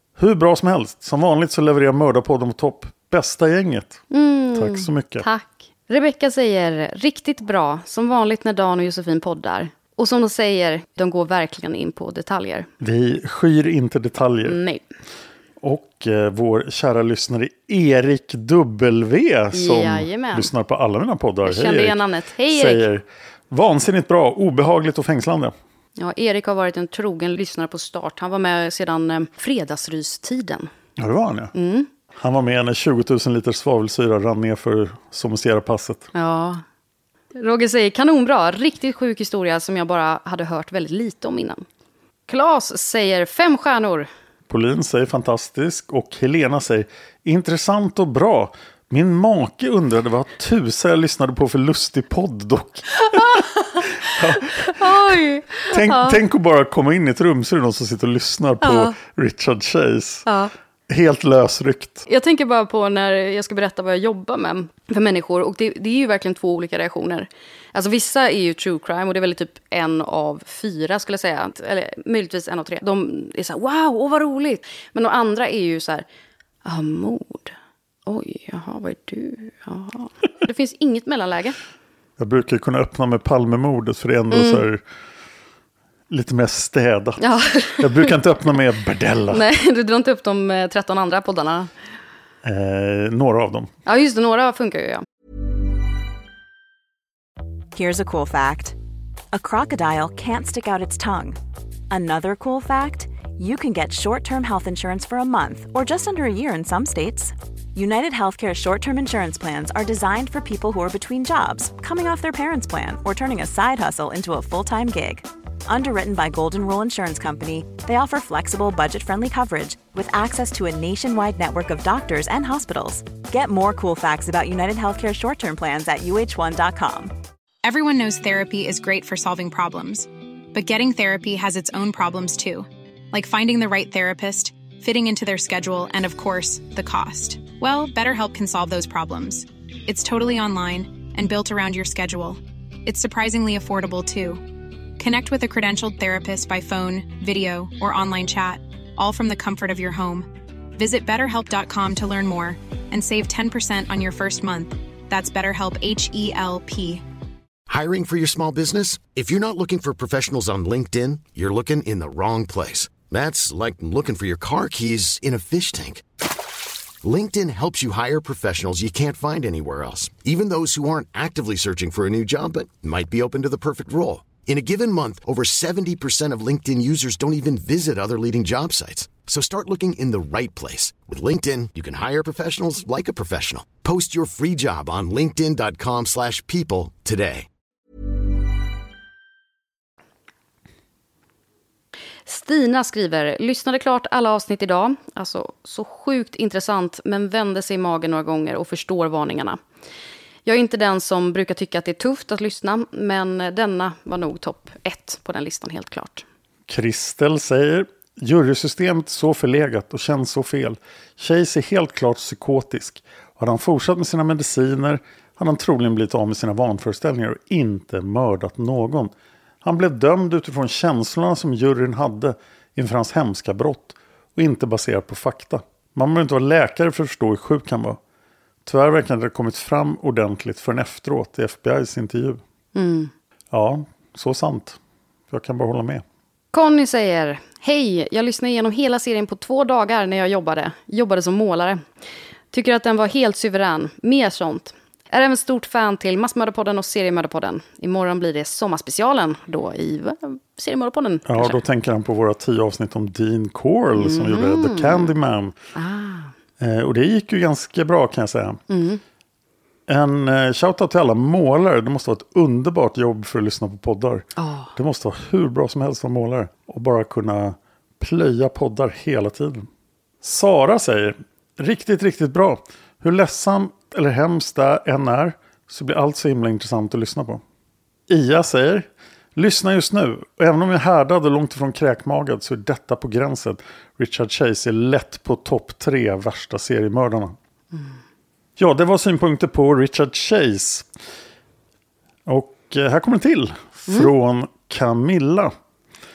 hur bra som helst. Som vanligt så levererar Mördarpodden på topp. Bästa gänget. Tack så mycket. Tack. Rebecka säger riktigt bra, som vanligt när Dan och Josefin poddar. Och som de säger, de går verkligen in på detaljer. Vi skyr inte detaljer. Nej. Och eh, vår kära lyssnare Erik W som Jajamän. lyssnar på alla mina poddar. Jag kände igen namnet. Hej, Erik. Säger vansinnigt bra, obehagligt och fängslande. Ja, Erik har varit en trogen lyssnare på start. Han var med sedan eh, fredagsrystiden. Ja, det var han ja. Mm. Han var med när 20 000 liter svavelsyra rann ner för Somosera-passet. Ja. Roger säger kanonbra, riktigt sjuk historia som jag bara hade hört väldigt lite om innan. Klas säger fem stjärnor. Pauline säger fantastisk och Helena säger intressant och bra. Min make undrade vad tusan jag lyssnade på för lustig podd dock. Oj! Tänk, tänk att bara komma in i ett rum så är det någon som sitter och lyssnar på Richard Chase. Ja. Helt lösryckt. Jag tänker bara på när jag ska berätta vad jag jobbar med för människor. Och det, det är ju verkligen två olika reaktioner. Alltså vissa är ju true crime och det är väl typ en av fyra skulle jag säga. Eller möjligtvis en av tre. De är så här wow, åh vad roligt. Men de andra är ju så här, ja mord. Oj, jaha, vad är du? Jaha. Det finns inget mellanläge. Jag brukar kunna öppna med Palmemordet för det är ändå så här lite mer städat. Ja. Jag brukar inte öppna med Bardella. Nej, du drar inte upp de eh, 13 andra poddarna. Eh, några av dem. Ja, just det, några funkar ju ja. Here's a cool fact a crocodile can't stick out its tongue. Another cool fact you can get short term health insurance for a month or just under a year in some states. United Healthcare short term insurance plans are designed for people who are between jobs, coming off their parents' plan, or turning a side hustle into a full time gig. Underwritten by Golden Rule Insurance Company, they offer flexible, budget friendly coverage with access to a nationwide network of doctors and hospitals. Get more cool facts about United Healthcare short term plans at uh1.com. Everyone knows therapy is great for solving problems, but getting therapy has its own problems too, like finding the right therapist, fitting into their schedule, and of course, the cost. Well, BetterHelp can solve those problems. It's totally online and built around your schedule. It's surprisingly affordable too. Connect with a credentialed therapist by phone, video, or online chat, all from the comfort of your home. Visit betterhelp.com to learn more and save 10% on your first month. That's BetterHelp H E L P. Hiring for your small business? If you're not looking for professionals on LinkedIn, you're looking in the wrong place. That's like looking for your car keys in a fish tank. LinkedIn helps you hire professionals you can't find anywhere else, even those who aren't actively searching for a new job but might be open to the perfect role. In a given month, over 70% of LinkedIn users don't even visit other leading job sites. So start looking in the right place. With LinkedIn, you can hire professionals like a professional. Post your free job on linkedin.com/people slash people today. Stina skriver, lyssnade klart alla avsnitt idag. Alltså så sjukt intressant, men vände sig i magen några gånger och förstår varningarna. Jag är inte den som brukar tycka att det är tufft att lyssna, men denna var nog topp ett på den listan helt klart. Kristel säger jurysystemet så förlegat och känns så fel. Chase är helt klart psykotisk. Hade han fortsatt med sina mediciner hade han troligen blivit av med sina vanföreställningar och inte mördat någon. Han blev dömd utifrån känslorna som juryn hade inför hans hemska brott och inte baserat på fakta. Man behöver inte vara läkare för att förstå hur sjuk han var. Tyvärr verkar det inte ha kommit fram ordentligt förrän efteråt i FBI's intervju. Ja, så sant. Jag kan bara hålla med. Conny säger, hej, jag lyssnade igenom hela serien på två dagar när jag jobbade. Jobbade som målare. Tycker att den var helt suverän. Mer sånt. Är även stort fan till Massmördarpodden och Seriemördarpodden. Imorgon blir det sommarspecialen då i Seriemördarpodden. Ja, kanske. då tänker han på våra tio avsnitt om Dean Corll som gjorde The Candyman. Eh, och det gick ju ganska bra kan jag säga. En eh, shoutout till alla målare. Det måste vara ett underbart jobb för att lyssna på poddar. Det måste vara hur bra som helst att vara målare. Och bara kunna Plöja poddar hela tiden. Sara säger, riktigt, riktigt bra. Hur eller hemskt det än är så blir allt så himla intressant att lyssna på. Ia säger, lyssna just nu. Och även om jag är härdad och långt ifrån kräkmagad så är detta på gränsen. Richard Chase är lätt på topp tre värsta seriemördarna. Ja, det var synpunkter på Richard Chase. Och eh, här kommer en till från Camilla.